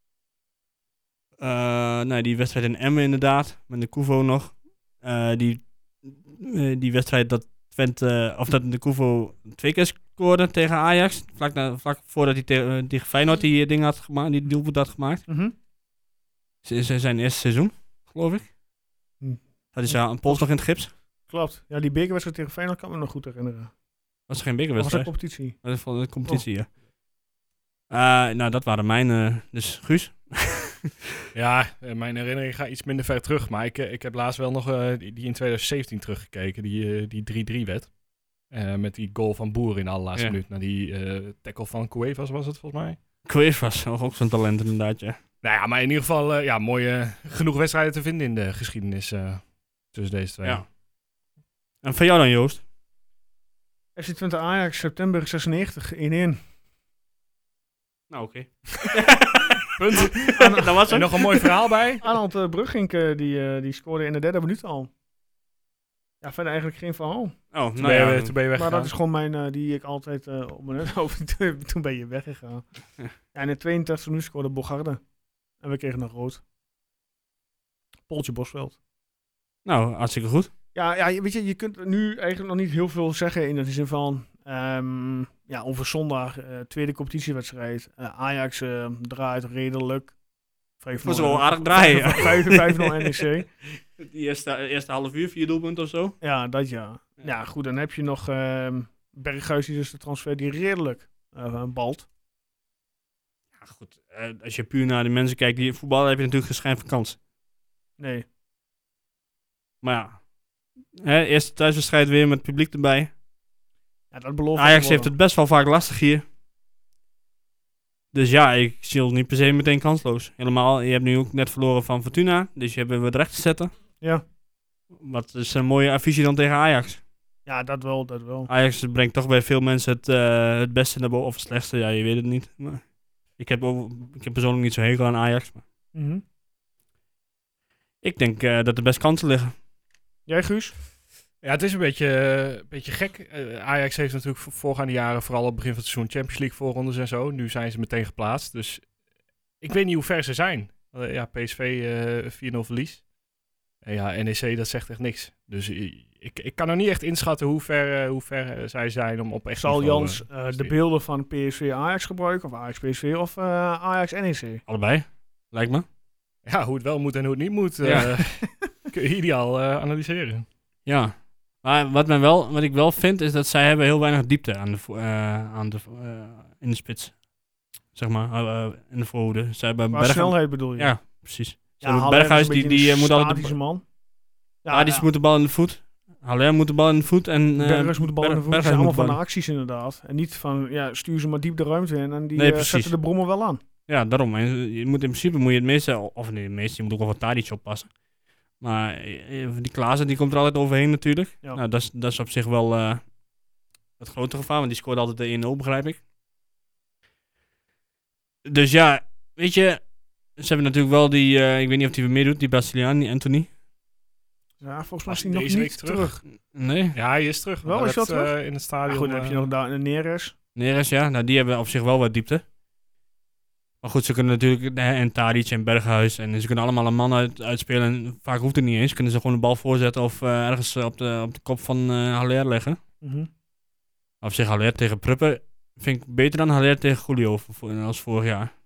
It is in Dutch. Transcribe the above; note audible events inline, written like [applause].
Eh nou, die wedstrijd in Emmen inderdaad, met de Kuvo nog. Eh, die, eh, die wedstrijd dat Twente, of dat de Kuvo twee keer scoorde tegen Ajax. Vlak, na, vlak voordat hij tegen eh, tegen Feyenoord die eh, ding had gemaakt, die doelpunt had gemaakt. Mhm. Z- z- Zijn eerste seizoen, geloof ik. Hm. Had hij zijn een pols nog in het gips? Klopt. Ja, die bekerwedstrijd tegen Feyenoord kan me nog goed herinneren. Was er geen Dat was Oh. een bekerwedstrijd? competitie. Dat is van de competitie, ja. Eh, nou, dat waren mijn, eh, dus Guus. Ja, eh, mijn herinnering gaat iets minder ver terug. Maar ik, eh, ik heb laatst wel nog eh, die die in 2017 teruggekeken. Die eh, die 3-3 werd. Eh, met die goal van Boer in de allerlaatste Ja. minuut. Na die eh, tackle van Cuevas was het volgens mij. Quiz was nog ook zo'n talent inderdaad, ja. Nou ja, maar in ieder geval eh, ja, mooie, genoeg wedstrijden te vinden in de geschiedenis eh, tussen deze twee. Ja. En van jou dan, Joost? FC Twente Ajax, september 96, 1-1. Nou, [laughs] oké. Punt. dat was En hem. nog een mooi verhaal bij. Arnold eh, Brugink eh, die, eh, die scoorde in de derde minuut al. Ja, verder eigenlijk geen verhaal. Oh, Toen, nou ben, ja. je, toen ben je Maar weggegaan. dat is gewoon mijn, eh, die ik altijd eh, op mijn [laughs] hoofd. Toen ben je [laughs] weggegaan. Ja. Ja, in de 32e minuut scoorde Bogarde. En we kregen nog rood. Poltje Bosveld. Nou, hartstikke goed. Ja, ja, je- weet je, je kunt nu eigenlijk nog niet heel veel zeggen in de zin van... ehm, ja, over zondag, eh, tweede competitiewedstrijd. Eh, Ajax eh, draait redelijk. Het was wel E aardig draaien. [laughs] 5-0 NEC. De eerste, eerste half uur, vier doelpunten of zo. Ja, dat ja. Ja. Ja, goed, dan heb je nog ehm Berghuis, die dus de transfer die redelijk eh, balt. Ja, goed. eh, als je puur naar de mensen kijkt die voetballen, heb je natuurlijk geen schijn van kans. Nee, Maar ja. Hè, eerste thuiswedstrijd weer met publiek erbij. ja, dat belooft Ajax wel. heeft het best wel vaak lastig hier. Dus ja, ik zie ons niet per se meteen kansloos. Helemaal, je hebt nu ook net verloren van Fortuna. Dus je hebt weer wat recht te zetten. Ja. Wat is een mooie affiche dan tegen Ajax. ja, dat wel, dat wel. Ajax brengt toch bij veel mensen het, eh, het beste naar boven. Of het slechtste, ja, je weet het niet. Maar ik, heb ook- ik heb persoonlijk niet zo hekel aan Ajax. Maar Mhm. ik denk eh, dat er best kansen liggen. Jij, Guus? Ja, het is een beetje, eh, een beetje gek. Eh, Ajax heeft natuurlijk voor- voorgaande jaren, vooral op het begin van het seizoen, Champions League voorrondes en zo. Nu zijn ze meteen geplaatst. Dus ik weet niet hoe ver ze zijn. Eh, ja, PSV eh 4-0 verlies. En ja, NEC, dat zegt echt niks. Dus i- ik, ik kan nog niet echt inschatten hoe ver, eh, hoe ver eh, zij zijn om op echt Zal niveau, Jans eh, eh, de presteren. beelden van PSV Ajax gebruiken? Of Ajax PSV of eh, Ajax NEC? Allebei, lijkt me. eh, Ja, hoe het wel moet en hoe het niet moet, eh, Ja. [laughs] kun je ideaal eh, analyseren. Ja. Maar wat, men wel, wat ik wel vind, is dat zij hebben heel weinig diepte aan de, vo- eh, aan de, vo- eh, in de spits. Zeg maar, eh, eh, in de voorhoede. Ze hebben Qua Berghuis- snelheid bedoel je? Ja, precies. Ze hebben Haller Berghuis, is een die, beetje die eh, een moet altijd... de statische ba- man. Ja, Tadic ja. moet de bal in de voet. Haller moet de bal in de voet. En, eh, Berghuis moet de bal in de Berg- voet. Het Berghuis zijn allemaal moet van de de bal- acties inderdaad. En niet van, ja, stuur ze maar diep de ruimte in. En die Nee, eh, precies. zetten de brommen wel aan. Ja, daarom. En je moet in principe moet je het meeste, of nee, het meeste, je moet ook wel wat Tadic oppassen. Maar eh, eh, die Klaassen, die komt er altijd overheen natuurlijk. Ja. Nou, dat is, dat is op zich wel eh, het grote gevaar, want die scoort altijd de 1-0, begrijp ik. Dus ja, weet je, ze hebben natuurlijk wel die, eh, ik weet niet of die weer meedoet, die Braziliaan, die Anthony. Ja, volgens mij Was is die nog deze week niet terug? terug. Nee, Ja, hij is terug. Wel, Hij is werd, dat terug? eh, in het stadion. Maar goed, dan heb je eh, nog daar een Neres. Neres, ja. Nou, die hebben op zich wel wat diepte. Maar goed, ze kunnen natuurlijk, hè, en Tadic en Berghuis, en ze kunnen allemaal een man uit, uitspelen. En vaak hoeft het niet eens. Kunnen ze gewoon de bal voorzetten of eh, ergens eh, op, de, op de kop van eh Haller leggen. Mhm. Op zich, Haller tegen Pruppen vind ik beter dan Haller tegen Julio voor- voor- als vorig jaar.